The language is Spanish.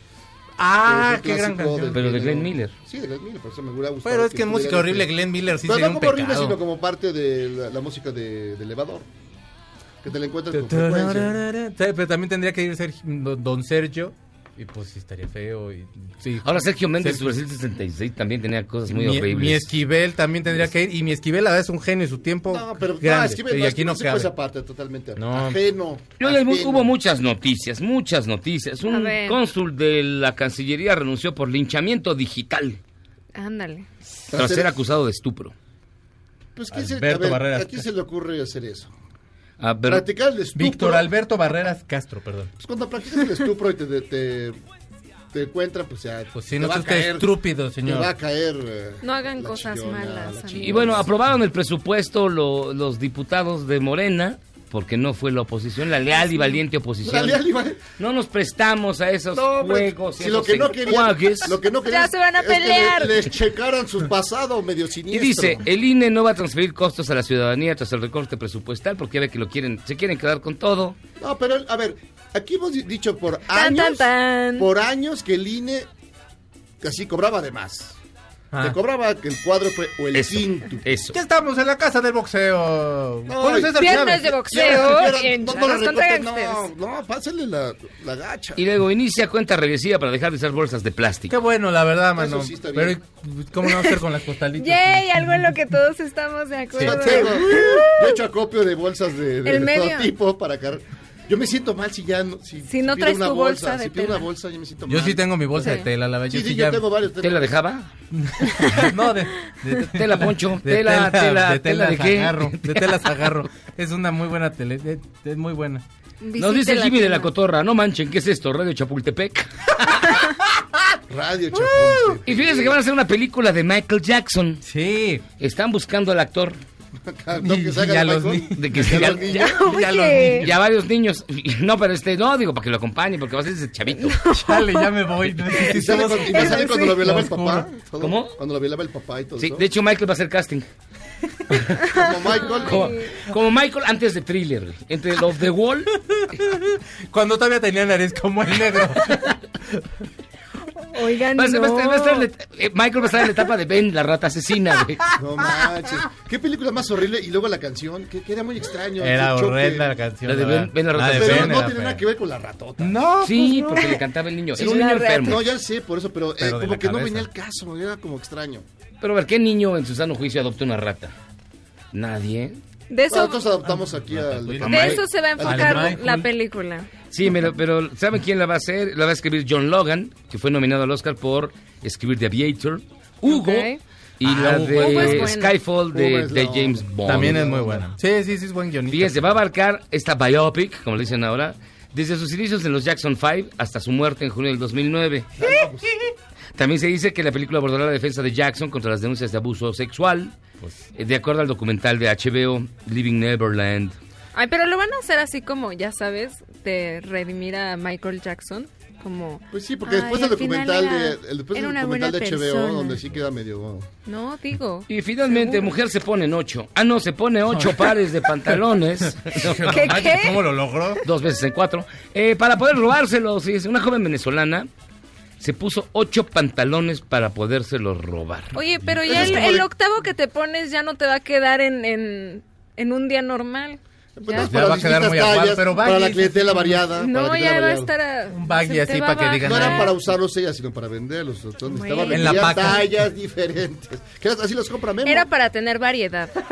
Ah, que es qué un gran clásico del canción. Pero de género. Glenn Miller. Sí, de Glenn Miller, por eso me hubiera gustado. Pero es que en música pudiera horrible, este- Glenn Miller sí Pero sería no un como horrible, sino pecado. como parte de la, la música de, de elevador. Que te la encuentras con frecuencia. Tararara, Pero también tendría que ir Sergio- Don Sergio. Y pues sí, estaría feo. Y, sí. Ahora Sergio Méndez, Sergio- Brasil 66, también tenía cosas muy mi, horribles. mi Esquivel también tendría que ir. Y mi Esquivel, la verdad, es un genio en su tiempo. No, pero no, grande, es que me- y no, es aquí que no no se fue cabe. esa parte totalmente No. ajeno. Y hoy hay mu- ajeno. hubo muchas noticias, muchas noticias. A Un ver. cónsul de la Cancillería renunció por linchamiento digital Ándale. tras ser acusado de estupro. Pues, ¿quién se, a Alberto ver, Barreras. ¿A quién se le ocurre hacer eso? Ah, pero- Practicar el estupro. Víctor Alberto Barreras Castro, perdón. Pues cuando practicas el estupro y te, te, te, te encuentran, pues ya. Pues sí, te no va sea a usted caer- estúpido, te va a señor. caer. eh, No hagan la cosas chillona, malas, la amigos. chillona. Y bueno, aprobaron el presupuesto lo- los diputados de Morena, porque no fue la oposición, la leal y valiente oposición. La leal y valiente. No nos prestamos a esos No, hombre, Pues, juegos. y si lo esos que no querían, enjuagues. lo que no querían se van a es que le- pelear. les checaran su pasado medio Y siniestro. dice, el INE no va a transferir costos a la ciudadanía tras el recorte presupuestal, porque ya ve que lo quieren, se quieren quedar con todo. No, pero a ver, aquí hemos di- dicho por años, Tan, tan, tan. E por años que el INE casi cobraba de más. Ah. Te cobraba el cuádruple o el Eso. quinto. Eso. Ya estamos en la casa del boxeo. Ay, Viernes de boxeo Ya, ya, ya, en no, no, le Charlas contra recortes, Gangsters. no, no, pásenle la, la gacha. Y luego inicia cuenta regresiva para dejar de usar bolsas de Qué plástico. bueno, la verdad, mano. sí está Pero, bien. ¿cómo no hacer con las postalitas? Yay, algo en lo que todos estamos de acuerdo. Tengo- Yo he hecho acopio de bolsas de, de- El de todo medio. tipo para cargar. Yo me siento mal si ya no, si, Si no pido traes una tu bolsa de si pido tela. una bolsa yo me siento Yo mal. sí tengo mi bolsa Sí. de tela, la verdad. Sí, yo sí, sí yo ya- tengo varios. ¿Te la dejaba? No, de, de- Tela, Poncho, tela, tela, de tela de qué? agarro, de telas agarro. Es una muy buena tele, es, es muy buena. Nos dice Jimmy de la Cotorra, no manchen, ¿qué es esto? Radio Chapultepec. Radio Chapultepec. Y fíjense que van a hacer una película de Michael Jackson. Sí. Están buscando al actor No, Y- que y salga a la los Michael. ni- de que Ya ya- los niños. ya- Ya los Oye. y a varios niños. No, pero este, no, digo, para que lo acompañe, porque va a ser ese chavito. Chale, ya me voy. ¿no? Y sale cuando, y va a salir cuando lo violaba el Oscuro. papá. Todo- ¿Cómo? Cuando lo violaba el papá y todo Sí, eso. de hecho, Michael va a hacer casting. Como Michael. Como, como Michael antes de Thriller, güey. entre Love the Wall. Cuando todavía tenía nariz como el negro. Oigan, va a ser- va a estar- va a estar en la no. et- eh, Michael va a estar en la etapa de Ben, la rata asesina. güey. No manches. Qué película más horrible. Y luego la canción, que, que era muy extraño. Era ese choque. horrenda la canción. La de verdad. Ben- Ben la La de Rata. Pero Ben no era tiene nada fea. que ver con la ratota. No, Sí, pues no. porque le cantaba el niño. Sí, Era un la niño rata. enfermo. No, ya sé, por eso, pero, eh, Pero de como la que no cabeza. venía el caso, era como extraño. Pero a ver, ¿qué niño en su sano juicio adopta una rata? Nadie. Pues, De eso, Nosotros adoptamos aquí al De al de Mike. eso se va a al Al enfocar Michael. la película. Sí, me lo- pero ¿saben quién la va a hacer? La va a escribir John Logan, que fue nominado al Oscar por escribir The Aviator, Hugo Ok. y Ah, la Hugo de es bueno. Skyfall Hugo de, es la de onda. James Bond. También es muy buena. Sí, sí, sí, es buen guionista. Fíjense, va a abarcar esta biopic, como le dicen ahora, desde sus inicios en los Jackson 5 hasta su muerte en junio del 2009. pues. También se dice que la película abordará la defensa de Jackson contra las denuncias de abuso sexual, Pues. eh, de acuerdo al documental de HBO Living Neverland. Ay, pero lo van a hacer así como, ya sabes, de redimir a Michael Jackson. Como, Pues sí, porque Ay, después al del documental final de, era- el- después era del una documental de buena HBO, persona. donde sí queda medio. oh, No, digo. Y finalmente, Seguro. mujer se pone en ocho. Ah, no, se pone ocho pares de pantalones. No, ¿Qué, Ay, qué? ¿Cómo lo logró? dos veces en cuatro, eh, para poder robárselos. Fíjese, Una joven venezolana se puso ocho pantalones para podérselos robar. Oye, pero Eso ya es el, como el de- octavo que te pones ya no te va a quedar en, en, en un día normal. pues Ya. no es Ya para va a quedar distintas muy aguado, tallas, pero para baggy, la clientela sí, sí, sí. variada. para la No, clientela ya va a variada. estar a, Un baggy se te así va para que a digan, No era bajar. para usarlos ella, sino para venderlos. Entonces, Bueno. estaba "Ah". En la vendía paca. tallas diferentes. Que así los compra Memo. Era para tener variedad.